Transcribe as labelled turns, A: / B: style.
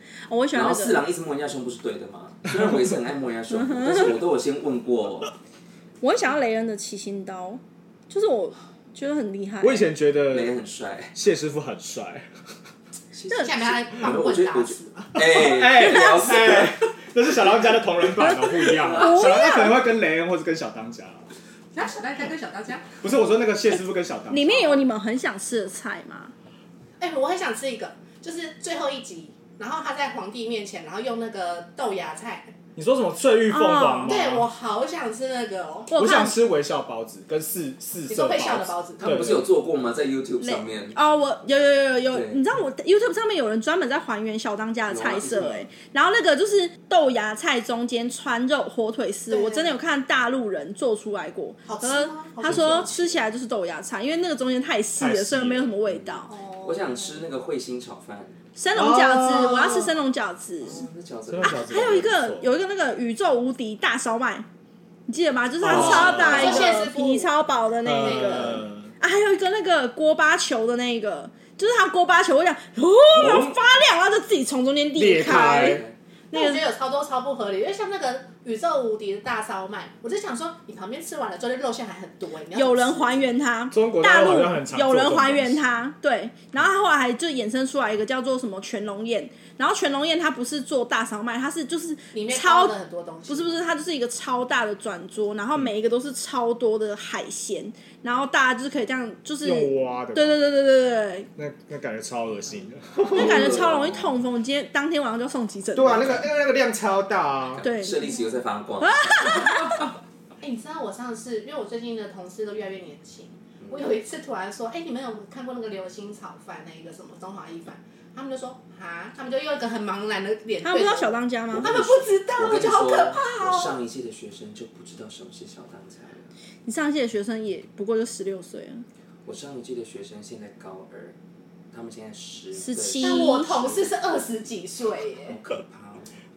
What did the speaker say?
A: 哦我喜欢
B: 然后
A: 那
B: 四
A: 个，
B: 郎一直摸人家胸部是对的吗？虽然我也是很爱摸人 家胸部，但是我都有先问过。
A: 我很想要雷恩的七星刀，就是我觉得很厉害。
C: 我以前觉
B: 雷
C: 得
B: 很帅，
C: 谢师傅很帅，
D: 下面他把棍打死吧。
B: 哎
C: 哎
B: 屌丝
C: 哎，那是小当家的同人版哦，不一样啊。
A: 不一样
C: 小当家可能会跟雷恩或者跟小当家，
D: 那小当家跟小当家，
C: 不是我说那个谢师傅跟小当家
A: 里面有你们很想吃的菜吗？
D: 哎、我很想吃一个，就是最后一集，然后他在皇帝面前，然后用那个豆芽菜，
C: 你说什么翠玉凤凰
D: 哦
C: 吗？
D: 对我好想吃那个哦。
A: 我有
C: 我
A: 看
C: 想吃微笑包子跟四四
D: 你说
C: 色
D: 会笑的
C: 包
D: 包子，
B: 他们不是有做过吗？在 YouTube
A: 雷
B: 上面，
A: 哦，我有有有有有
B: 对，
A: 你知道我 YouTube 上面有人专门在还原小当家的菜
B: 有
A: 色
B: 啊
A: 哎、然后那个就是豆芽菜中间穿肉火腿丝，
D: 对
A: 我真的有看大陆人做出来过，
D: 好吃
A: 然后
D: 吗好
A: 他
D: 吃
A: 说吃起来就是豆芽菜，因为那个中间太细
C: 太
A: 了，
C: 细
A: 所以没有
C: 了
A: 什么味道。
D: 哦
B: 我想吃那个彗星炒饭，
A: 生龙饺子，
C: 哦
A: 我要吃生龙饺子。
B: 那饺子
C: 真的
B: 啊
C: 饺子
A: 还有一
C: 很不
A: 个
C: 错
A: 有一个那个宇宙无敌大烧麦，你记得吗？就是它
C: 哦
A: 超大一
D: 就谢
A: 个
D: 师傅
A: 皮超薄的那那个。
C: 呃
A: 啊，还有一个那个锅巴球的那个，就是它锅巴球，我想哦，然后发亮，然后就自己从中间裂
C: 裂开
B: 哎
D: 那我觉得有超多超不合理，因为像那个宇宙无敌的大烧麦，我就想说，你旁边吃完了之后，那肉馅还很多，欸你要
A: 有人
D: 怎么吃
A: 还原它，
C: 中国
A: 大
C: 大陆
A: 陆
C: 好像很常做
A: 有
C: 这
A: 人
C: 种
A: 还原
C: 东西
A: 它，对。然后它后来还就衍生出来一个叫做什么全龙宴，然后全龙宴它不是做大烧麦，它是就是
D: 里面
A: 超
D: 包了很多东西，
A: 不是不是，它就是一个超大的转桌，然后每一个都是超多的海鲜，然后大家就是可以这样，就是
C: 用挖的，
A: 对对对对对对，
C: 那那感觉超恶心的。
A: 那感觉超容易痛风，今天当天晚上就送急诊。
C: 对啊，那个那个那个量超大啊。
A: 对
B: 舍利子又在发光，
D: 哎、你知道我上次，因为我最近的同事都越来越年轻，我有一次突然说，哎、你们有看过那个流星炒饭那一个什么中华一番？他们就说啊，他们就用一个很茫然的脸。
A: 他们不知道小，当家吗？
D: 他们不知道，
B: 我
D: 我
B: 跟你
D: 觉得好
B: 说，
D: 可怕
B: 我
D: 哦。
B: 上一届的学生就不知道什么是小当家了。
A: 你上一届的学生也不过就十六岁啊，
B: 我上一届的学生现在高二，他们现在十
A: 十七
D: 但我同事是二十几岁耶
B: 好，可怕哦！